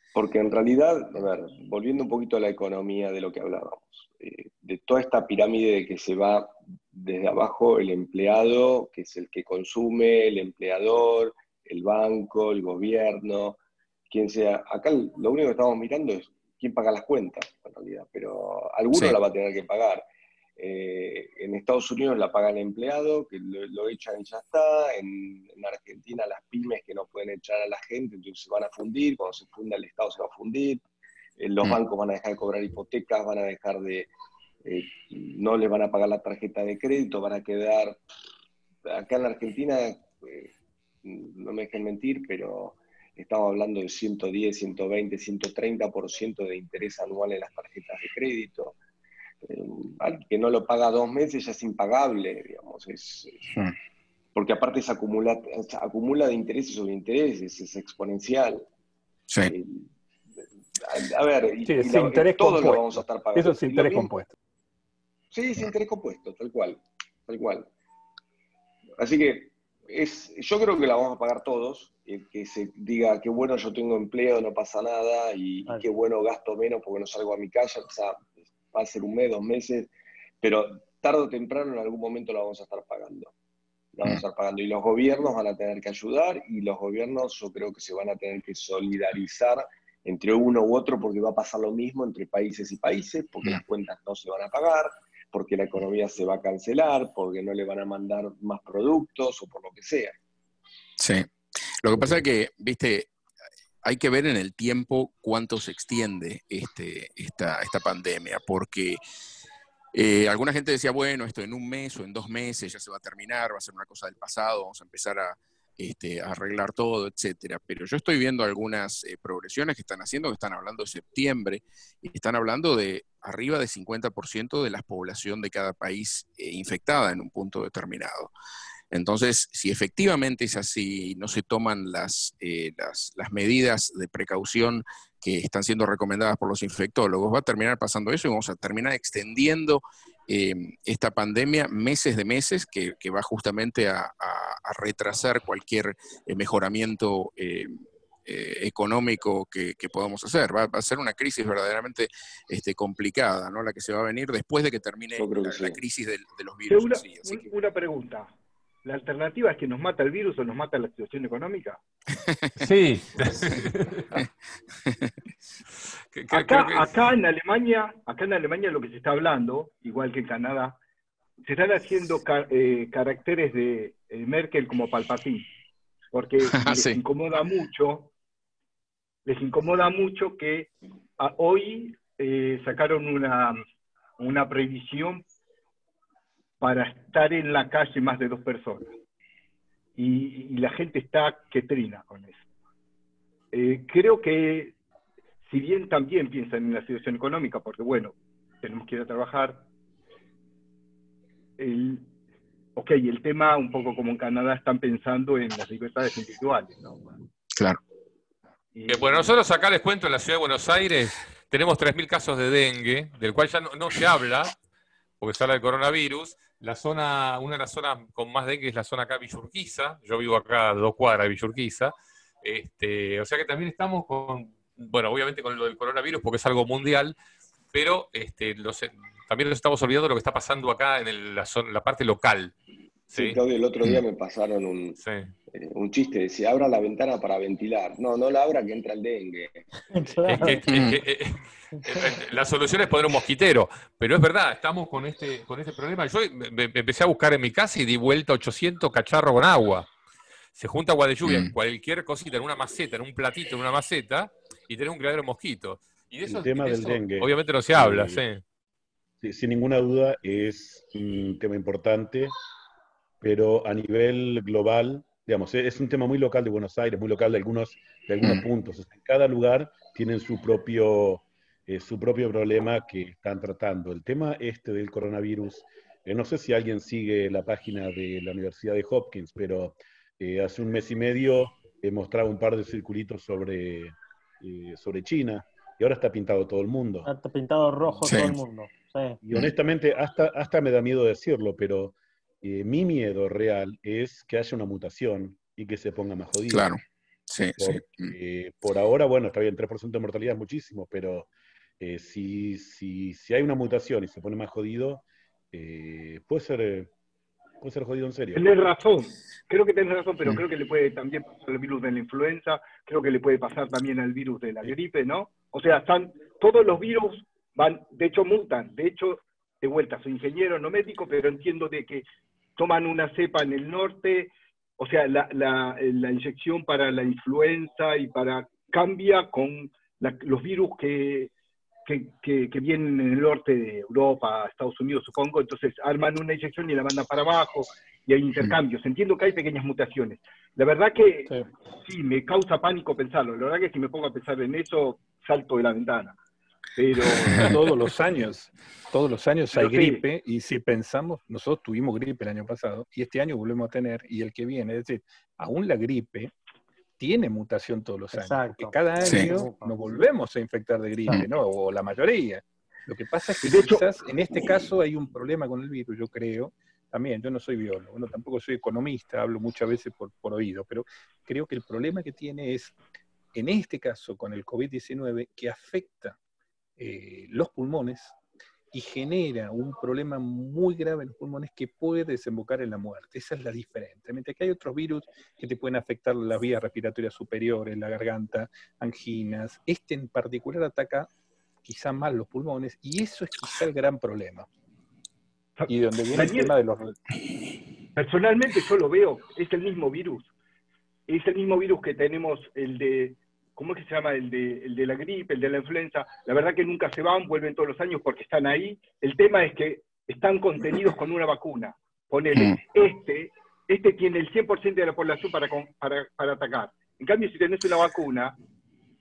Porque en realidad, a ver, volviendo un poquito a la economía de lo que hablábamos, eh, de toda esta pirámide que se va desde abajo, el empleado, que es el que consume, el empleador, el banco, el gobierno, quien sea. Acá lo único que estamos mirando es quién paga las cuentas, en realidad, pero alguno la va a tener que pagar. Eh, en Estados Unidos la paga el empleado, que lo, echan y ya está. En, Argentina las pymes que no pueden echar a la gente, entonces se van a fundir. Cuando se funda el Estado se va a fundir. Eh, los mm. bancos van a dejar de cobrar hipotecas, van a dejar de... Eh, no les van a pagar la tarjeta de crédito, van a quedar... Acá en Argentina, no me dejen mentir, pero estamos hablando de 110, 120, 130% de interés anual en las tarjetas de crédito al que no lo paga dos meses ya es impagable, digamos. Es. Porque aparte se acumula, acumula de intereses sobre intereses, es exponencial. Sí. Eh, a, ver, y, interés todo lo vamos a estar pagando. Eso es interés compuesto. Sí, es interés compuesto, tal cual. Tal cual. Así que es, yo creo que la vamos a pagar todos. que se diga qué bueno yo tengo empleo, no pasa nada, y, qué bueno gasto menos porque no salgo a mi casa. O sea, va a ser un mes, dos meses, pero tarde o temprano en algún momento lo vamos a estar pagando. Lo vamos a estar pagando. Y los gobiernos van a tener que ayudar y los gobiernos yo creo que se van a tener que solidarizar entre uno u otro porque va a pasar lo mismo entre países y países, porque las cuentas no se van a pagar, porque la economía se va a cancelar, porque no le van a mandar más productos o por lo que sea. Sí. Lo que pasa es que, viste, hay que ver en el tiempo cuánto se extiende este, esta, esta pandemia, porque eh, alguna gente decía, bueno, esto en un mes o en dos meses ya se va a terminar, va a ser una cosa del pasado, vamos a empezar a, este, arreglar todo, etcétera. Pero yo estoy viendo algunas eh, progresiones que están haciendo, que están hablando de septiembre, y están hablando de arriba de 50% de la población de cada país eh, infectada en un punto determinado. Entonces, si efectivamente es así, no se toman eh, las, las, medidas de precaución que están siendo recomendadas por los infectólogos, va a terminar pasando eso y vamos a terminar extendiendo em, esta pandemia meses de meses que, va justamente a, retrasar cualquier eh, mejoramiento eh, económico que, podamos hacer. Va, a ser una crisis verdaderamente este, complicada, ¿no? La que se va a venir después de que termine la, crisis de, los virus. una pregunta. ¿La alternativa es que nos mata el virus o nos mata la situación económica? Sí. acá, en Alemania, acá en Alemania lo que se está hablando, igual que en Canadá, se están haciendo eh, caracteres de eh, Merkel como Palpatín, porque les incomoda mucho, les incomoda mucho que ah, hoy eh, sacaron una, una prohibición para estar en la calle más de dos personas. Y, la gente está que trina con eso. Eh, creo que, si bien también piensan en la situación económica, porque bueno, tenemos que ir a trabajar, el, ok, el tema, un poco como en Canadá, están pensando en las libertades individuales, ¿no? Claro. bueno, nosotros acá les cuento, en la ciudad de Buenos Aires tenemos 3.000 casos de dengue, del cual ya no, no se habla, porque se habla del coronavirus, la zona, una de las zonas con más dengue es la zona acá Villurquiza. Yo vivo acá a dos cuadras de Villurquiza. Este, o sea que también estamos con, bueno, obviamente con lo del coronavirus porque es algo mundial, pero este, también nos estamos olvidando de lo que está pasando acá en la, zona, la parte local. Sí, Claudio, el otro día me pasaron un, eh, un chiste, decía, abra la ventana para ventilar. No, no la abra que entra el dengue. la solución es poner un mosquitero, pero es verdad, estamos con este, con este problema. Yo me, empecé a buscar en mi casa y di vuelta 800 cacharros con agua. Se junta agua de lluvia, en mm. cualquier cosita, en una maceta, en un platito, en una maceta, y tenés un criadero de mosquitos. Y de eso, el tema del dengue. Obviamente no se habla, sí. Sin ninguna duda es un tema importante, pero a nivel global, digamos, es un tema muy local de Buenos Aires, muy local de algunos, de algunos mm. puntos. En cada lugar tienen su propio eh, su propio problema que están tratando. El tema este del coronavirus, eh, no sé si alguien sigue la página de la Universidad de Hopkins, pero eh, hace un mes y medio he mostrado un par de circulitos sobre, sobre China y ahora está pintado todo el mundo. Está pintado rojo todo el mundo. Y honestamente, hasta, hasta me da miedo decirlo, pero mi miedo real es que haya una mutación y que se ponga más jodido. Claro. Sí, sí. Por ahora, bueno, está bien, 3% de mortalidad es muchísimo, pero eh, si, si, si, hay una mutación y se pone más jodido, eh, puede, ser, eh, puede ser jodido en serio. Tienes razón, creo que tienes razón, pero mm. creo que le puede también pasar el virus de la influenza, creo que le puede pasar también al virus de la gripe, ¿no? O sea, están, todos los virus van, de hecho mutan, de hecho de vuelta, soy ingeniero, no médico, pero entiendo de que toman una cepa en el norte, o sea, la, la, la inyección para la influenza y para cambia con los virus que, que, que, vienen en el norte de Europa, Estados Unidos, supongo, entonces arman una inyección y la mandan para abajo y hay intercambios. Entiendo que hay pequeñas mutaciones. La verdad que sí. me causa pánico pensarlo. La verdad que si me pongo a pensar en eso, salto de la ventana. Pero todos los años, todos los años hay gripe y si pensamos, nosotros tuvimos gripe el año pasado y este año volvemos a tener y el que viene, es decir, aún la gripe tiene mutación todos los años. Porque cada año nos volvemos a infectar de gripe, mm. ¿no? O la mayoría. Lo que pasa es que quizás en este caso hay un problema con el virus, yo creo. También, yo no soy biólogo, no, tampoco soy economista, hablo muchas veces por, por oído, pero creo que el problema que tiene es, en este caso con el COVID-19, que afecta eh, los pulmones y genera un problema muy grave en los pulmones que puede desembocar en la muerte. Esa es la diferencia. Mientras que hay otros virus que te pueden afectar las vías respiratorias superiores, la garganta, anginas. Este en particular ataca quizá más los pulmones y eso es quizá el gran problema. Y donde viene el tema de los... Personalmente yo lo veo, es el mismo virus. Es el mismo virus que tenemos el de ¿cómo es que se llama? El de, el de la gripe, el de la influenza. La verdad que nunca se van, vuelven todos los años porque están ahí. El tema es que están contenidos con una vacuna. Ponele, mm. este, este tiene el 100% de la población para, para, para atacar. En cambio, si tenés una vacuna,